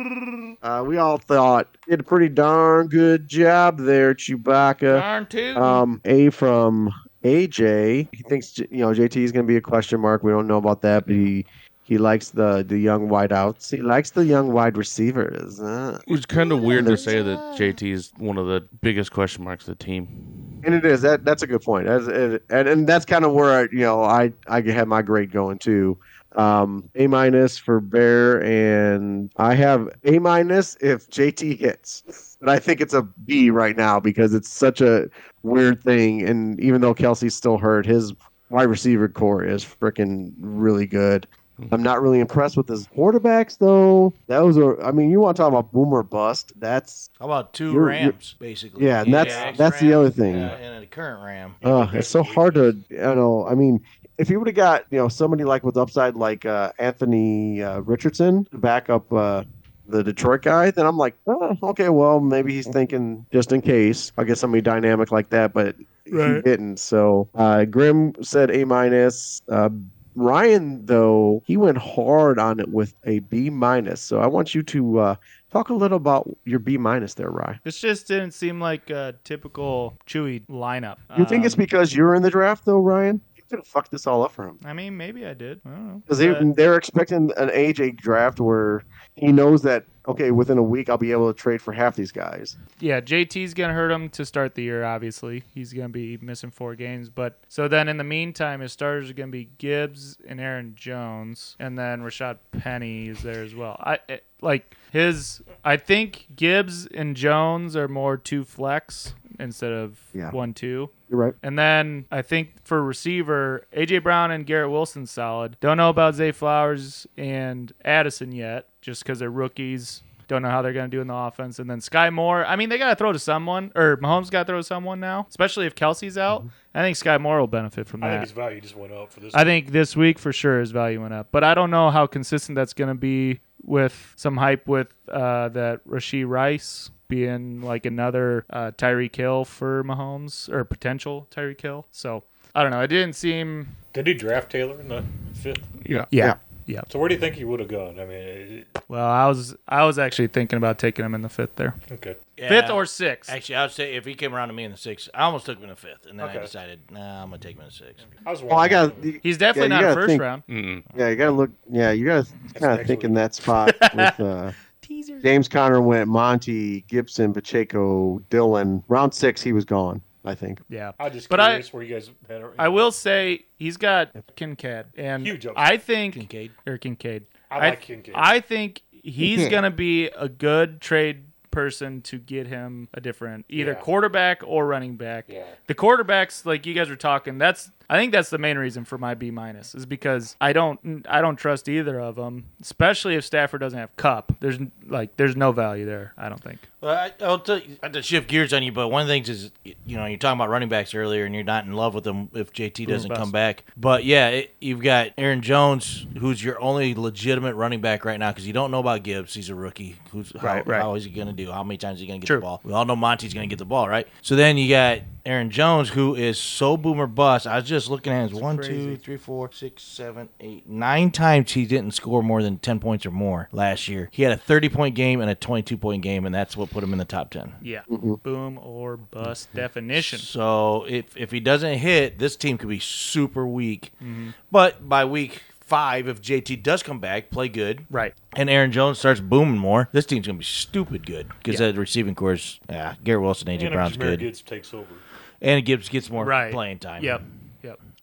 Uh, we all thought you did a pretty darn good job there, Chewbacca. Darn too. uh, Um, A from AJ. He thinks J- you know JT is going to be a question mark. We don't know about that, but he he likes the the young wideouts. He likes the young wide receivers. Uh, It was kind of weird to There's- say that JT is one of the biggest question marks of the team. And it is that that's a good point. That's, and, and and that's kind of where I, you know I I had my grade going too. Um, a minus for Bear, and I have A minus if JT hits, but I think it's a B right now because it's such a weird thing. And even though Kelsey's still hurt, his wide receiver core is freaking really good. I'm not really impressed with his quarterbacks though. That was a I mean you want to talk about boomer bust? That's How about 2 You're- you're- Rams, basically? yeah, and that's Yeah. that's the other thing. Yeah, and a current Ram. Uh, it's so hard to, you know, I mean, if you would have got, you know, somebody like with upside like uh, Anthony uh, Richardson to back up uh, the Detroit guy, then I'm like, oh, okay, well, maybe he's thinking just in case I get somebody dynamic like that, but he Right. didn't. So uh, Grim said A minus. Uh, Ryan, though, he went hard on it with a B minus. So I want you to uh, talk a little about your B minus there, Ryan. this just didn't seem like a typical Chewy lineup. You think it's Um, because you're in the draft, though, Ryan? could have fucked this all up for him. I mean, maybe I did. I don't know. Because they, But- they're expecting an AJ draft where he knows that, okay, within a week I'll be able to trade for half these guys. yeah, JT's gonna hurt him to start the year. Obviously, he's gonna be missing four games. But so then in the meantime, his starters are gonna be Gibbs and Aaron Jones, and then Rashad Penny is there as well. I it, like his. I think Gibbs and Jones are more two flex instead of Yeah. one two. You're right. And then I think for receiver, AJ Brown and Garrett Wilson solid. Don't know about Zay Flowers and Addison yet, just because they're rookies. Don't know how they're going to do in the offense. And then Sky Moore, I mean, they got to throw to someone, or Mahomes got to throw to someone now, especially if Kelsey's out. I think Sky Moore will benefit from Mm-hmm. I think that. his value just went up for this. I think this week for sure his value went up, but I don't know how consistent that's going to be with some hype with uh, that Rasheed Rice being like another uh, Tyreek Hill for Mahomes or potential Tyreek Hill. So I don't know. It didn't seem Did he draft Taylor in the fifth? yeah. So where do you think he would have gone? I mean, it- Well, I was I was actually thinking about taking him in the fifth there, okay. fifth or sixth. Actually, I would say if he came around to me in the sixth, I almost took him in the fifth, and then I Okay. decided, nah, I'm gonna take him in the sixth. I was. Well, I got. He's definitely Yeah, you not gotta a first think. round. Mm-mm. Yeah, you gotta look. Yeah, you gotta kind of next think in week. that spot with uh, James Conner went Monty Gibson, Pacheco, Dylan. Round six, he was gone. I think. Yeah. I just But I- curious where you guys had. a- I will say he's got Kincaid, and Huge upside. I think Kincaid. or Kincaid. I I- like Kincaid. I think Hmm. he's going to be a good trade person to get him a different either Yeah. quarterback or running back. Yeah. The quarterbacks, like you guys were talking, that's I think that's the main reason for my B minus is because I don't I don't trust either of them, especially if Stafford doesn't have Cup. There's like there's no value there. I don't think. Well, I, I'll tell you, not to shift gears on you, but one of the things is, y- you know, you're talking about running backs earlier, and you're not in love with them if JT doesn't bust. come back. But yeah, it, you've got Aaron Jones, who's your only legitimate running back right now because you don't know about Gibbs. He's a rookie. Who's how, Right, right. how is he going to do? How many times is he going to get True. the ball? We all know Monty's going to get the ball, right? So then you got Aaron Jones, who is so boomer bust. I was just looking at his one, two, three, four, six, seven, eight, nine times he didn't score more than ten points or more last year. He had a thirty point game and a twenty two point game, and that's what put him in the top ten. Yeah. Mm-hmm. Boom or bust definition. So if if he doesn't hit, this team could be super weak. But by week five, if JT does come back, play good, Right. and Aaron Jones starts booming more, this team's gonna be stupid good because Yeah. that receiving course, yeah, Garrett Wilson, AJ And if Brown's Jameer good, Gibbs takes over. and Gibbs gets more Right. playing time. Yep. Yep.